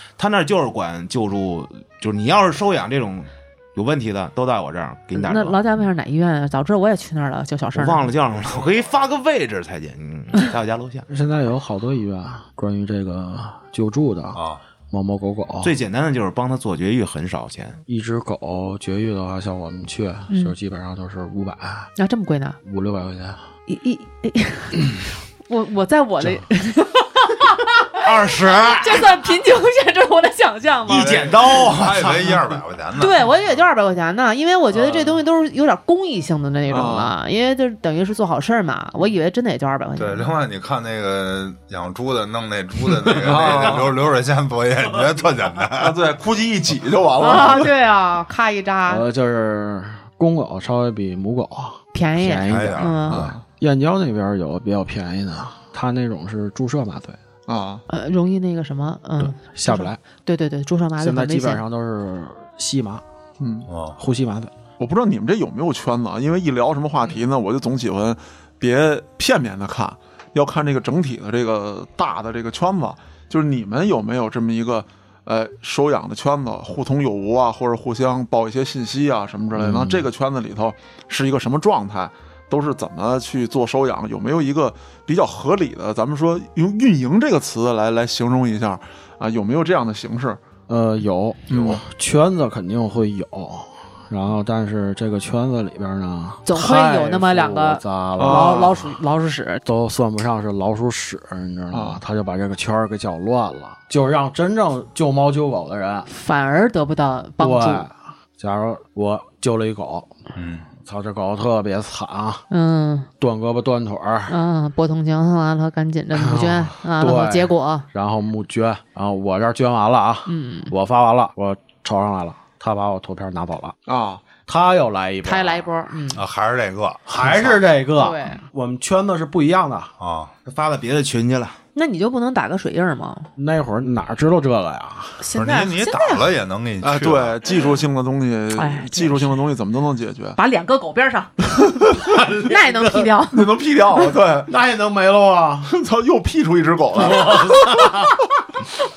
他那儿就是管救助，就是你要是收养这种有问题的，都在我这儿给你打那折。老家那是哪医院啊？早知道我也去那儿了，救小生我儿。忘了叫什么了，我可以发个位置，蔡姐， 嗯，在我家楼下。现在有好多医院啊关于这个救助的啊，啊，猫猫狗狗，啊哦最简单的就是帮他做绝育，很少钱。一只狗绝育的话，像我们去嗯就基本上都是五百啊，这么贵呢？五六百块钱，一一一，我我在我的 二十这算贫穷限制我的想象吗一？剪刀 啊！还以为一二百块钱呢。对，我以为也就二百块钱呢，因为我觉得哦这东西都是有点公益性的那种了，因为就是等于是做好事儿嘛。我以为真的也就二百块钱对，。另外你看那个养猪的弄那猪的那个那个流流水线作业，你觉得特简单？啊！对，估计一挤就完了。啊，对啊，咔一扎呃，就是公狗稍微比母狗便宜，便宜一哎点。呀，嗯，啊燕郊那边有比较便宜的，它那种是注射麻醉，啊呃，容易那个什么，嗯，下不来，对对对，朱上麻醉现在很危基本险。上都是吸麻、嗯，哦，呼吸麻醉。我不知道你们这有没有圈子，啊，因为一聊什么话题呢，我就总喜欢别片面的看，要看这个整体的这个大的这个圈子。就是你们有没有这么一个呃收养的圈子，互通有无啊，或者互相报一些信息啊什么之类的？那这个圈子里头是一个什么状态？都是怎么去做收养？有没有一个比较合理的？咱们说用“运营”这个词来来形容一下啊，有没有这样的形式？嗯呃，有有圈子肯定会有，然后但是这个圈子里边呢，总会有那么两个太复杂啊了老老鼠老鼠 屎，都算不上是老鼠屎，你知道吗啊？他就把这个圈儿给搅乱了，就让真正救猫救狗的人反而得不到帮助。对。假如我救了一狗，嗯，操，这狗特别惨啊，嗯断胳膊断腿儿，嗯，博同情完了，赶紧的募捐啊，然后对结果然后募捐，然后我这儿捐完了啊，嗯，我发完了，我抄上来了，他把我图片拿走了，啊，他又来一波，他也来一波，嗯，啊，还是这个还是这个，对，我们圈子是不一样的。啊， 发到别的群去了。那你就不能打个水印儿吗？那会儿哪知道这个呀？不现是在你你现打在了也能给你哎，去了对，技术性的东西，哎技术性的东西怎么都能解决，把脸搁狗边上，那也能 P 掉。 那能 P 掉了， 对，那也能没了啊？操，又 P 出一只狗来。